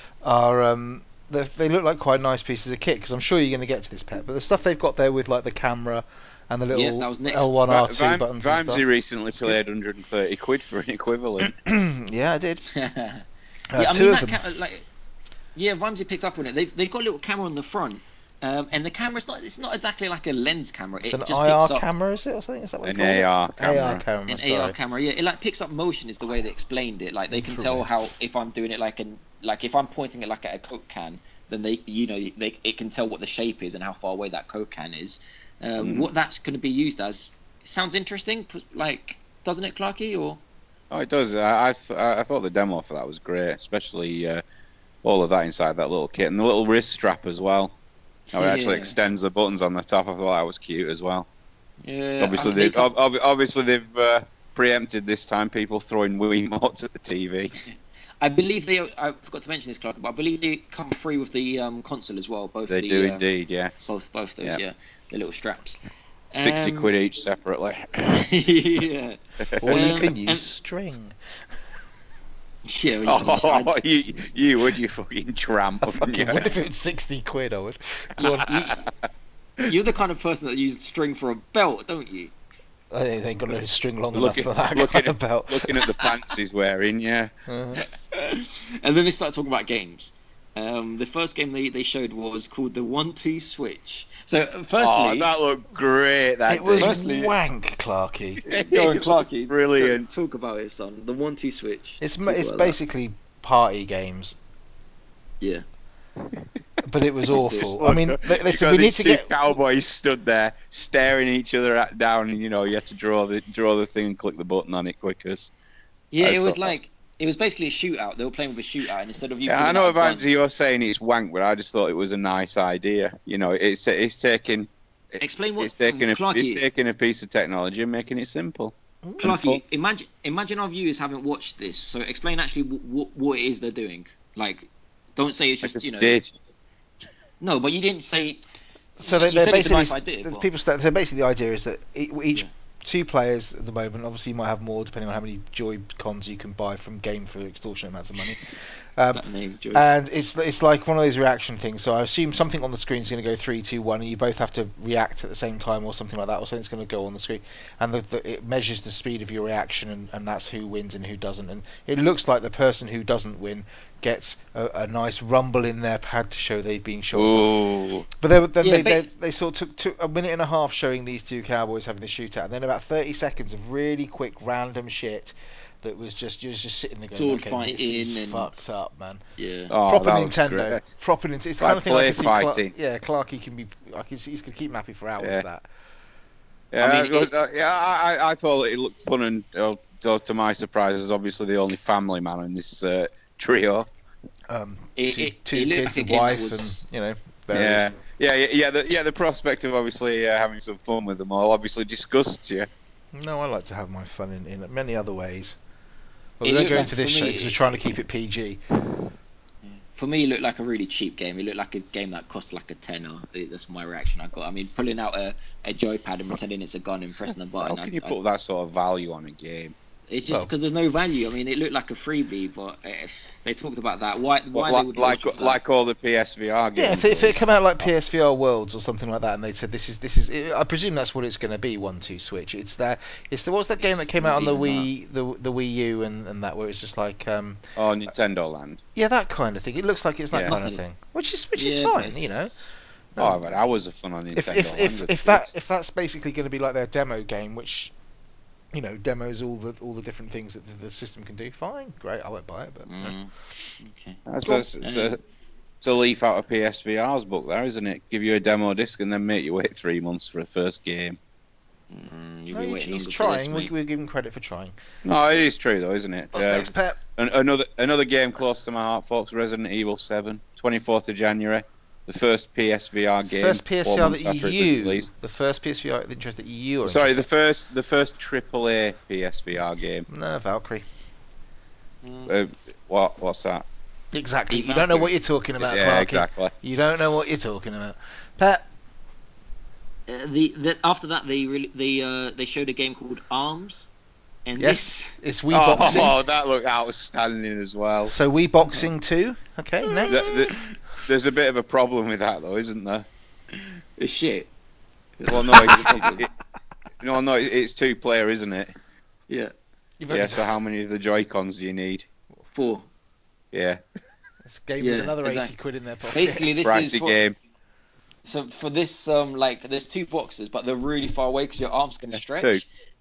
are um, they, they look like quite nice pieces of kit because I'm sure you're going to get to this pet. But the stuff they've got there with like the camera and the little Yeah, that was next. L1 Va- R2 Vim- buttons and Vimesy stuff. recently played 130 quid for an equivalent. yeah, I did. yeah, Uh, I two mean of that them. ca- like yeah, Ramsey picked up on it. They've they've got a little camera on the front. Um, and the camera's not it's not exactly like a lens camera. It's it an just picks IR up camera, is it, or something? Is that what an you call it? AR camera. AR camera. an sorry. AR camera. Yeah, it like picks up motion is the way they explained it. Like they can tell Infrared. how if I'm doing it like an like if I'm pointing it like at a coke can, then they you know they it can tell what the shape is and how far away that coke can is. Um, Hmm. What that's going to be used as sounds interesting. p- Like doesn't it, Clarky? Or Oh, it does. I, I, th- I thought the demo for that was great, especially uh, all of that inside that little kit and the little wrist strap as well. How Oh, it actually Yeah. extends the buttons on the top. I thought that was cute as well. yeah, obviously, I mean, they've, ob- ob- obviously they've uh, preempted this time. People throwing Wiimotes at the TV. I believe they. I forgot to mention this, Clarky, but I believe they come free with the um, console as well. Both They the, do uh, indeed. Yes, Both both those. Yeah. Yeah, the little straps. sixty Um, quid each separately. yeah. Or you Um, can use and- string. Yeah. well, you can- Oh, you, you would, you fucking tramp, Fucking wouldn't you? would if it was sixty quid. I would. Go on, you, you're the kind of person that uses string for a belt, don't you? I think they got a string long enough Look at- for that look kind at- of belt. Looking at the pants he's wearing, yeah. Uh, And then they start talking about games. Um, the first game they, they showed was called the One Two Switch. So uh, Oh, firstly, that looked great. That it was did. Firstly- wank, Clarky. Go on, It looked Clarky, Brilliant. Talk about it, son. The One Two Switch. It's Talk it's about that. basically party games. Yeah. But it was It's awful. I mean, they, they uh, You said got we need these to two get. cowboys stood there staring each other at, down, and you know you have to draw the draw the thing and click the button on it quickest. Yeah, I it saw was that. like it was basically a shootout. They were playing with a shootout, and instead of you, Yeah, I pulling know, out a gun- Vamsy, you're saying it's wank, but I just thought it was a nice idea. You know, it's it's taking Explain what it's taking a it's Clarky, taking a piece of technology and making it simple. Clarky, imagine imagine our viewers haven't watched this. So explain actually what what it is they're doing. Like, don't say it's I just, just you know. did. No, but you didn't say So they, You they're said it's a basically nice idea, the but- people. sta- So basically, the idea is that e- each Yeah. two players at the moment. Obviously, you might have more depending on how many Joy Cons you can buy from game for extortionate amounts of money. Uh, Um, that name. Joey. and it's it's like one of those reaction things. So I assume something on the screen is going to go three, two, one, and you both have to react at the same time, or something like that, or something's going to go on the screen, and the, the, it measures the speed of your reaction, and, and that's who wins and who doesn't. And it looks like the person who doesn't win gets a, a nice rumble in their pad to show they've been shot. Oh, But they, were- then Yeah, they, ba- they, they sort of took, took a minute and a half showing these two cowboys having the shootout, and then about thirty seconds of really quick random shit that was just you was just sitting there going, Sword okay, this is fighting and- fucked up, man. Yeah. oh proper that was Nintendo, great. proper Nintendo. It's the Like kind of thing I play can see. Clark, fighting. yeah, Clarky can be. I can see he's gonna keep him happy for hours. Yeah. That Yeah, I I mean, was- uh, yeah, I, I- I thought it looked fun, and uh, to to my surprise, is obviously the only family man in this uh, trio. Um, It- two it- two it looked kids, like a a game that wife, was- and you know various. Yeah, yeah, yeah. The, yeah, the prospect of obviously uh, having some fun with them all obviously disgusts you. No, I like to have my fun in, in many other ways. But It we don't looked go like into this for show me- because we're trying to keep it PG. For me, it looked like a really cheap game. It looked like a game that cost like a tenner. It- That's my reaction I got. I mean, pulling out a, a joypad and pretending it's a gun and pressing the How button. I- can you I- put that sort of value on a game? It's just Well- because there's no value. I mean, it looked like a freebie, but eh, they talked about that. Why? Why they like, would like, launch it for that? like all the PSVR games. Yeah, if, it- if it was. come out like PSVR Worlds or something like that, and they said this is this is, I presume that's what it's going to be. One two switch. It's that. It's there was that game that It's came not out on the Wii, even the the Wii U, and, and that where it's just like um Oh, Nintendo Land. yeah that kind of thing. It looks like it's that Yeah. kind of Nothing. thing, which is which is Yeah, but fine, it's- you know. Oh, I've had hours of fun on Nintendo if if Land. if, with if that kids. if that's basically going to be like their demo game, which you know demos all the all the different things that the, the system can do, fine, great, I won't buy it. But Mm. Okay. That's a, it's a, it's a leaf out of PSVR's book, there, isn't it? Give you a demo disc and then make you wait three months for a first game. Mm, you'll no, be he- waiting he's longer for this, trying. mate. we, we give him credit for trying. No, Oh, it is true though, isn't it? What's Uh, next, Pep? an- another another game close to my heart, folks. Resident Evil 7, 24th of January, the first PSVR game. first four PSVR months that after it was you, released. the first PSVR interest that you are Sorry, the interested- first the first AAA PSVR game. no Valkyrie. What what's that? Exactly. The You don't know Valkyrie. what you're talking about, yeah, Clarky. exactly. You don't know what you're talking about, Pep. Uh, the, the after that they really they uh they showed a game called Arms, and Yes, it's Wii Oh, Boxing. oh, that looked outstanding as well. So Wii Boxing too. Okay, Th- next. th- there's a bit of a problem with that though, isn't there? this is shit. Well, no, it, it, it, no, no, it- it's two player, isn't it? Yeah, You've Yeah. already- So how many of the Joy Cons do you need? four. Yeah, It's game Yeah, with another exactly. eighty quid in their pocket. Basically, this is pricey for- game. So for this, um, like there's two boxes, but they're really far away because your arms can Yeah, stretch. two.